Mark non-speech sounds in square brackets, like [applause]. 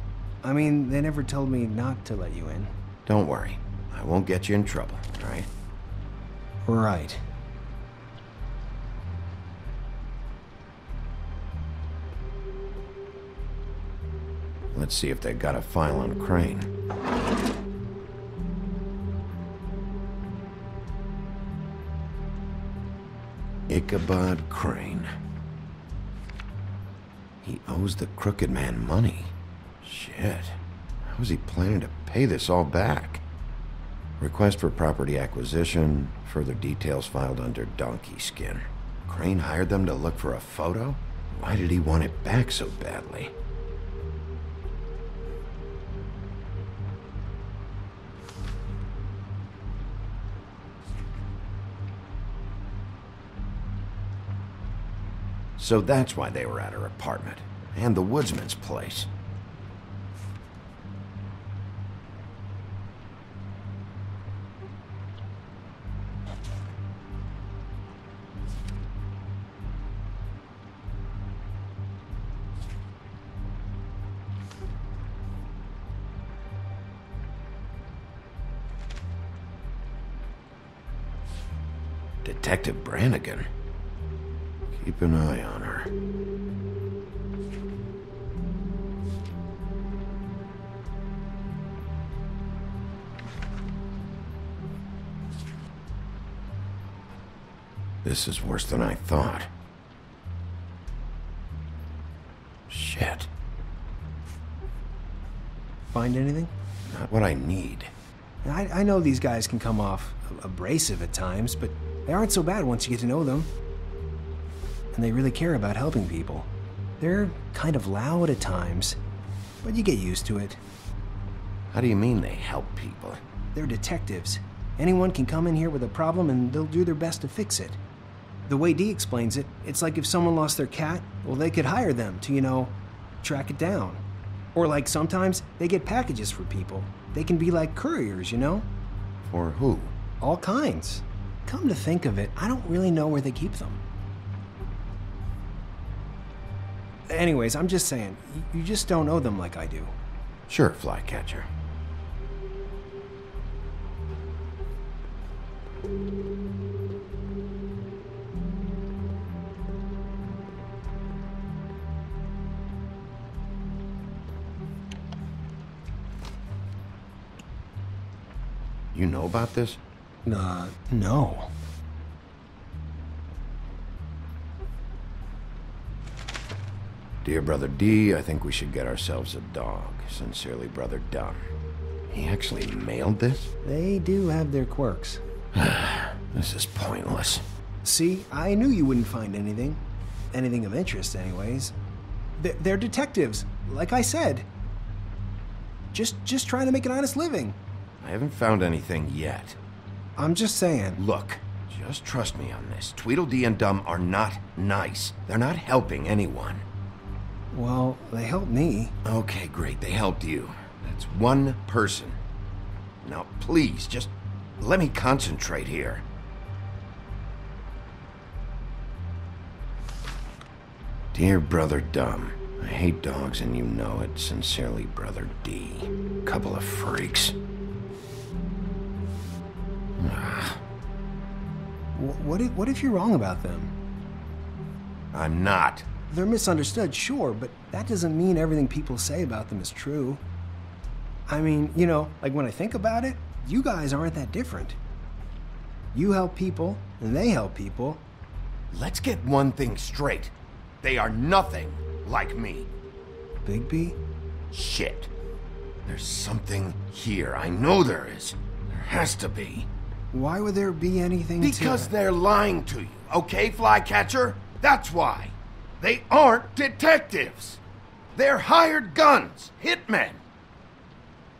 I mean, they never told me not to let you in. Don't worry. I won't get you in trouble, all right? Right. Let's see if they got a file on Crane. Ichabod Crane. He owes the crooked man money. Shit. How is he planning to pay this all back? Request for property acquisition, further details filed under donkey skin. Crane hired them to look for a photo? Why did he want it back so badly? So that's why they were at her apartment. And the woodsman's place. Detective Brannigan. Keep an eye on This is worse than I thought. Shit. Find anything? Not what I need. I, I know these guys can come off abrasive at times, but they aren't so bad once you get to know them. And they really care about helping people. They're kind of loud at times, but you get used to it. How do you mean they help people? They're detectives. Anyone can come in here with a problem and they'll do their best to fix it. The way Dee explains it, it's like if someone lost their cat, well, they could hire them to, you know, track it down. Or like sometimes they get packages for people. They can be like couriers, you know? For who? All kinds. Come to think of it, I don't really know where they keep them. Anyways, I'm just saying, you just don't know them like I do. Sure, Flycatcher. You know about this? Uh, no. Dear Brother Dee, I think we should get ourselves a dog. Sincerely, Brother Dum. He actually mailed this? They do have their quirks. [sighs] this is pointless. See, I knew you wouldn't find anything. Anything of interest, anyways. They're, they're detectives, like I said. Just, just trying to make an honest living. I haven't found anything yet. I'm just saying. Look, just trust me on this. Tweedledee and Dum are not nice. They're not helping anyone. Well, they helped me. Okay, great. They helped you. That's one person. Now, please, just let me concentrate here. Dear Brother Dum, I hate dogs and you know it. Sincerely, Brother Dee. Couple of freaks. What if, what if you're wrong about them? I'm not. They're misunderstood, sure, but that doesn't mean everything people say about them is true. I mean, you know, like when I think about it, you guys aren't that different. You help people, and they help people. Let's get one thing straight. They are nothing like me. Bigby? Shit. There's something here. I know there is. There has to be. Why would there be anything Because they're lying to you, okay, Flycatcher? That's why. They aren't detectives. They're hired guns, hitmen.